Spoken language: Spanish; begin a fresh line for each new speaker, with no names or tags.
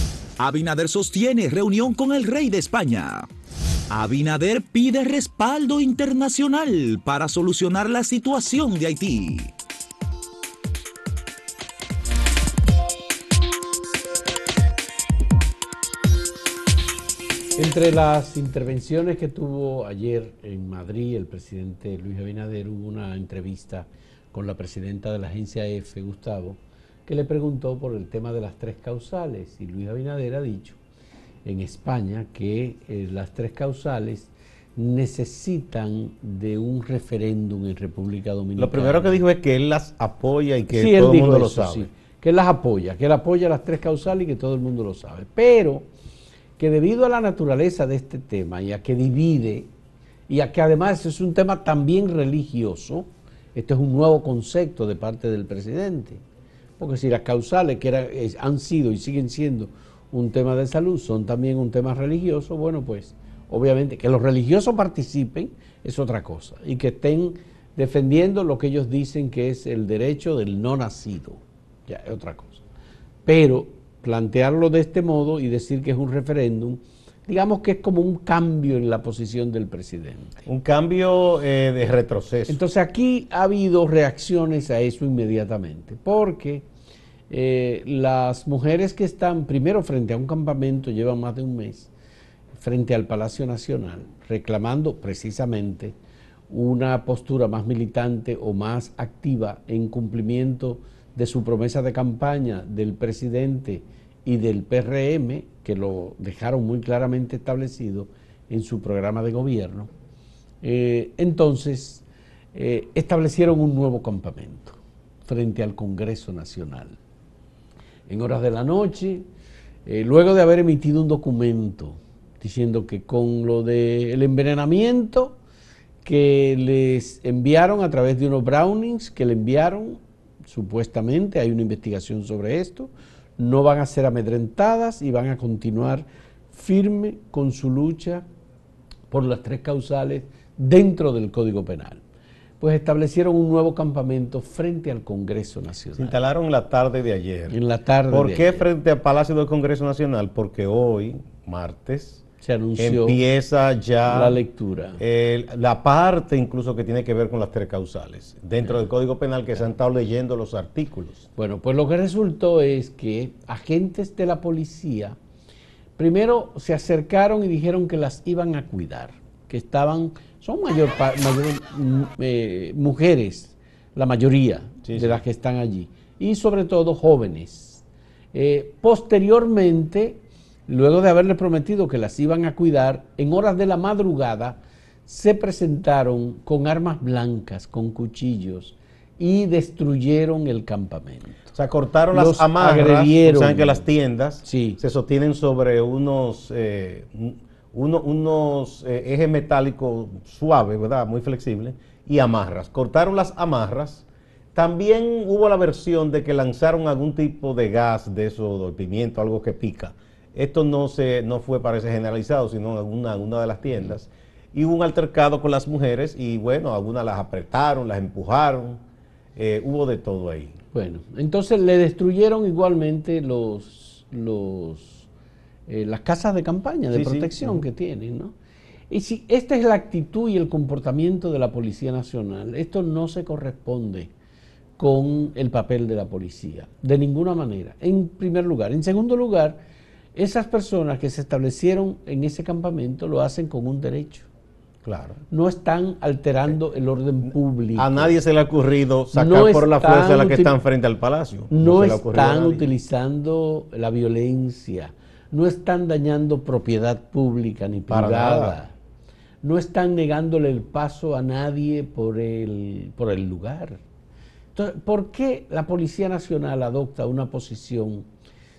Abinader sostiene reunión con el rey de España. Abinader pide respaldo internacional para solucionar la situación de Haití.
Entre las intervenciones que tuvo ayer en Madrid el presidente Luis Abinader, hubo una entrevista con la presidenta de la agencia EFE, Gustavo, que le preguntó por el tema de las tres causales. Y Luis Abinader ha dicho en España que eh, las tres causales necesitan de un referéndum en República Dominicana.
Lo primero que dijo es que él las apoya y que todo el mundo lo sabe.
que él las apoya, que él apoya las tres causales y que todo el mundo lo sabe. Pero que debido a la naturaleza de este tema y a que divide, y a que además es un tema también religioso, este es un nuevo concepto de parte del presidente, porque si las causales que han sido y siguen siendo un tema de salud son también un tema religioso, bueno, pues obviamente que los religiosos participen es otra cosa, y que estén defendiendo lo que ellos dicen que es el derecho del no nacido, ya es otra cosa. Pero plantearlo de este modo y decir que es un referéndum, digamos que es como un cambio en la posición del presidente.
Un cambio eh, de retroceso.
Entonces aquí ha habido reacciones a eso inmediatamente, porque eh, las mujeres que están primero frente a un campamento, llevan más de un mes, frente al Palacio Nacional, reclamando precisamente una postura más militante o más activa en cumplimiento de su promesa de campaña del presidente y del PRM, que lo dejaron muy claramente establecido en su programa de gobierno, eh, entonces eh, establecieron un nuevo campamento frente al Congreso Nacional. En horas de la noche, eh, luego de haber emitido un documento diciendo que con lo del envenenamiento que les enviaron a través de unos brownings que le enviaron, supuestamente hay una investigación sobre esto, no van a ser amedrentadas y van a continuar firme con su lucha por las tres causales dentro del Código Penal. Pues establecieron un nuevo campamento frente al Congreso Nacional.
Se instalaron la tarde de ayer.
En la tarde.
¿Por qué frente al Palacio del Congreso Nacional? Porque hoy, martes,
se anunció
empieza ya
la lectura.
la parte incluso que tiene que ver con las tres causales, dentro del Código Penal que se han estado leyendo los artículos.
Bueno, pues lo que resultó es que agentes de la policía primero se acercaron y dijeron que las iban a cuidar, que estaban, son mayor, mm, eh, mujeres, la mayoría de las que están allí, y sobre todo jóvenes. Eh, posteriormente luego de haberle prometido que las iban a cuidar, en horas de la madrugada se presentaron con armas blancas, con cuchillos, y destruyeron el campamento.
O sea, cortaron las amarras, agredieron. saben que las tiendas se sostienen sobre unos, eh, unos eh, ejes metálicos suaves, ¿verdad? Muy flexibles, y amarras. Cortaron las amarras. También hubo la versión de que lanzaron algún tipo de gas, de eso, de pimiento, algo que pica esto no, se, no fue, parece, generalizado, sino en alguna, alguna de las tiendas. Y hubo un altercado con las mujeres y bueno, algunas las apretaron, las empujaron, eh, hubo de todo ahí.
Bueno, entonces le destruyeron igualmente los, los, eh, las casas de campaña de protección que tienen, ¿no? Y si esta es la actitud y el comportamiento de la Policía Nacional, esto no se corresponde con el papel de la policía, de ninguna manera, en primer lugar. En segundo lugar, esas personas que se establecieron en ese campamento lo hacen con un derecho.
Claro.
No están alterando el orden público.
A nadie se le ha ocurrido sacar por la fuerza a la que están frente al palacio.
No, están utilizando la violencia. No están dañando propiedad pública ni privada. No están negándole el paso a nadie por el, por el lugar. Entonces, ¿por qué la Policía Nacional adopta una posición